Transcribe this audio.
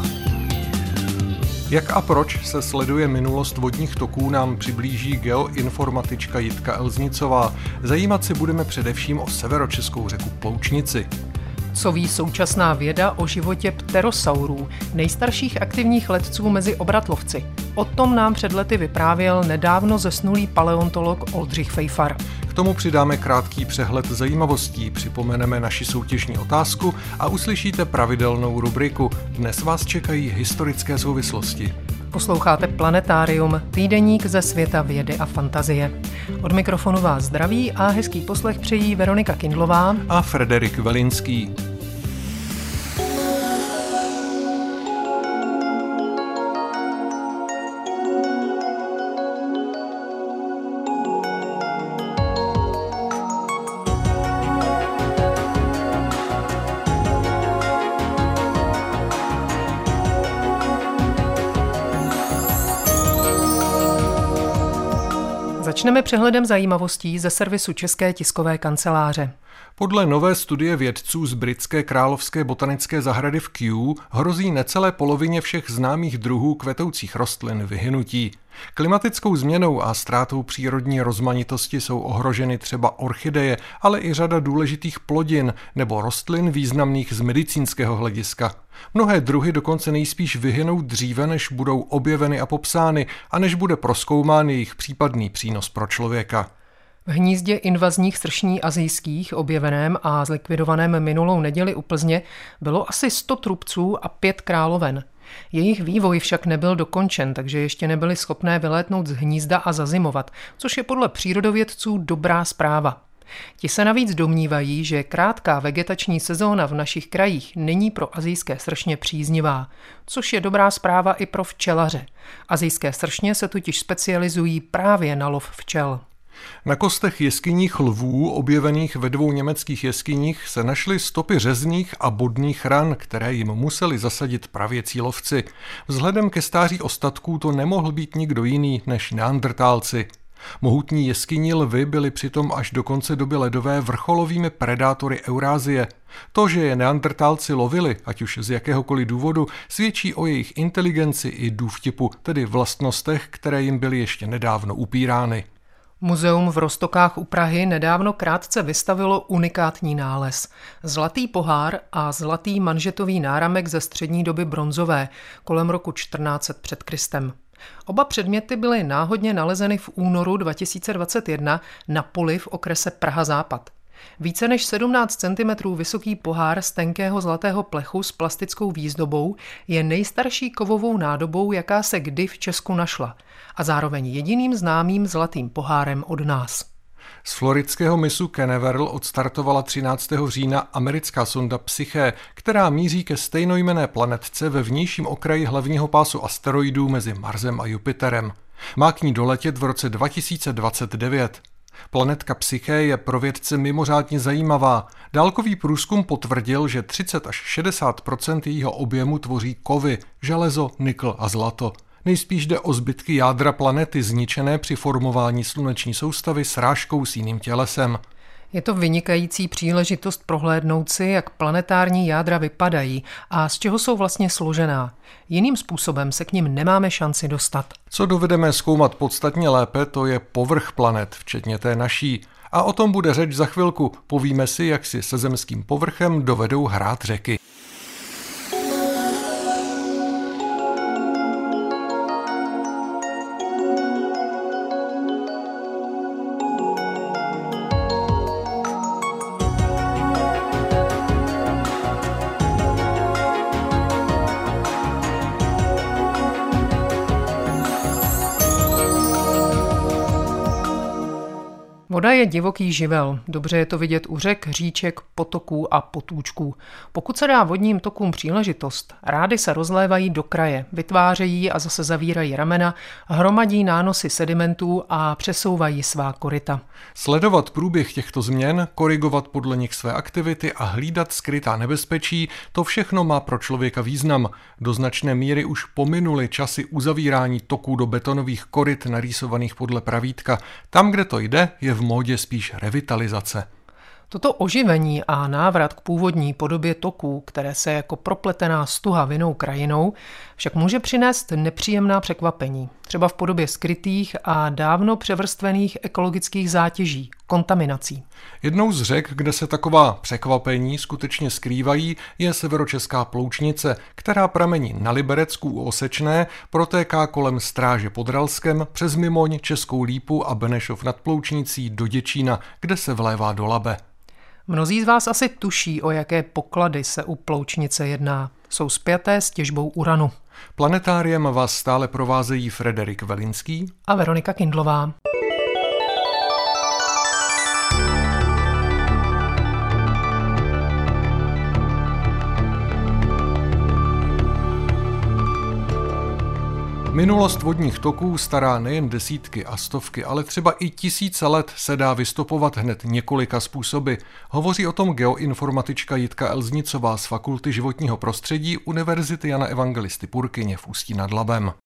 Jak a proč se sleduje minulost vodních toků, nám přiblíží geoinformatička Jitka Elznicová. Zajímat si budeme především o severočeskou řeku Ploučnici. Co ví současná věda o životě pterosaurů, nejstarších aktivních letců mezi obratlovci? O tom nám před lety vyprávěl nedávno zesnulý paleontolog Oldřich Fejfar. K tomu přidáme krátký přehled zajímavostí, připomeneme naši soutěžní otázku a uslyšíte pravidelnou rubriku. Dnes vás čekají historické souvislosti. Posloucháte Planetárium, týdeník ze světa vědy a fantazie. Od mikrofonu vás zdraví a hezký poslech přejí Veronika Kindlová a Frederik Velinský. Začneme přehledem zajímavostí ze servisu České tiskové kanceláře. Podle nové studie vědců z britské královské botanické zahrady v Kew hrozí necelé polovině všech známých druhů kvetoucích rostlin vyhynutí. Klimatickou změnou a ztrátou přírodní rozmanitosti jsou ohroženy třeba orchideje, ale i řada důležitých plodin nebo rostlin významných z medicínského hlediska. Mnohé druhy dokonce nejspíš vyhynou dříve, než budou objeveny a popsány a než bude proskoumán jejich případný přínos pro člověka. V hnízdě invazních sršní azijských, objeveném a zlikvidovaném minulou neděli u Plzně, bylo asi 100 trubců a pět královen. Jejich vývoj však nebyl dokončen, takže ještě nebyli schopné vylétnout z hnízda a zazimovat, což je podle přírodovědců dobrá zpráva. Ti se navíc domnívají, že krátká vegetační sezóna v našich krajích není pro azijské sršně příznivá, což je dobrá zpráva i pro včelaře. Azijské sršně se totiž specializují právě na lov včel. Na kostech jeskyních lvů, objevených ve dvou německých jeskyních, se našly stopy řezných a bodných ran, které jim museli zasadit pravěcí lovci. Vzhledem ke stáří ostatků to nemohl být nikdo jiný než neandrtálci. Mohutní jeskyní lvy byly přitom až do konce doby ledové vrcholovými predátory Eurázie. To, že je neandrtálci lovili, ať už z jakéhokoliv důvodu, svědčí o jejich inteligenci i důvtipu, tedy vlastnostech, které jim byly ještě nedávno upírány. Muzeum v Rostokách u Prahy nedávno krátce vystavilo unikátní nález. Zlatý pohár a zlatý manžetový náramek ze střední doby bronzové, kolem roku 1400 před Kristem. Oba předměty byly náhodně nalezeny v únoru 2021 na poli v okrese Praha-Západ. Více než 17 cm vysoký pohár z tenkého zlatého plechu s plastickou výzdobou je nejstarší kovovou nádobou, jaká se kdy v Česku našla a zároveň jediným známým zlatým pohárem od nás. Z floridského misu Canaveral odstartovala 13. října americká sonda Psyche, která míří ke stejnojmené planetce ve vnějším okraji hlavního pásu asteroidů mezi Marsem a Jupiterem. Má k ní doletět v roce 2029. Planetka Psyche je pro vědce mimořádně zajímavá. Dálkový průzkum potvrdil, že 30 až 60% jejího objemu tvoří kovy, železo, nikl a zlato. Nejspíš jde o zbytky jádra planety zničené při formování sluneční soustavy srážkou s jiným tělesem. Je to vynikající příležitost prohlédnout si, jak planetární jádra vypadají a z čeho jsou vlastně složená. Jiným způsobem se k ním nemáme šanci dostat. Co dovedeme zkoumat podstatně lépe, to je povrch planet, včetně té naší. A o tom bude řeč za chvilku. Povíme si, jak si se zemským povrchem dovedou hrát řeky. Je divoký živel. Dobře je to vidět u řek, říček, potoků a potůčků. Pokud se dá vodním tokům příležitost, rády se rozlévají do kraje, vytvářejí a zase zavírají ramena, hromadí nánosy sedimentů a přesouvají svá koryta. Sledovat průběh těchto změn, korigovat podle nich své aktivity a hlídat skrytá nebezpečí, to všechno má pro člověka význam. Do značné míry už pominuli časy uzavírání toků do betonových koryt narýsovaných podle pravítka. Tam, kde to jde, je v módě spíš revitalizace. Toto oživení a návrat k původní podobě toků, které se jako propletená stuha vinou krajinou, však může přinést nepříjemná překvapení, třeba v podobě skrytých a dávno převrstvených ekologických zátěží, kontaminací. Jednou z řek, kde se taková překvapení skutečně skrývají, je severočeská ploučnice, která pramení na Liberecku u Osečné, protéká kolem stráže pod Ralskem, přes Mimoň, Českou Lípu a Benešov nad Ploučnicí do Děčína, kde se vlévá do Labe. Mnozí z vás asi tuší, o jaké poklady se u ploučnice jedná. Jsou spjaté s těžbou uranu. Planetáriem vás stále provázejí Frederik Velinský a Veronika Kindlová. Minulost vodních toků stará nejen desítky a stovky, ale třeba i tisíce let se dá vystopovat hned několika způsoby. Hovoří o tom geoinformatička Jitka Elznicová z Fakulty životního prostředí Univerzity Jana Evangelisty Purkyně v Ústí nad Labem.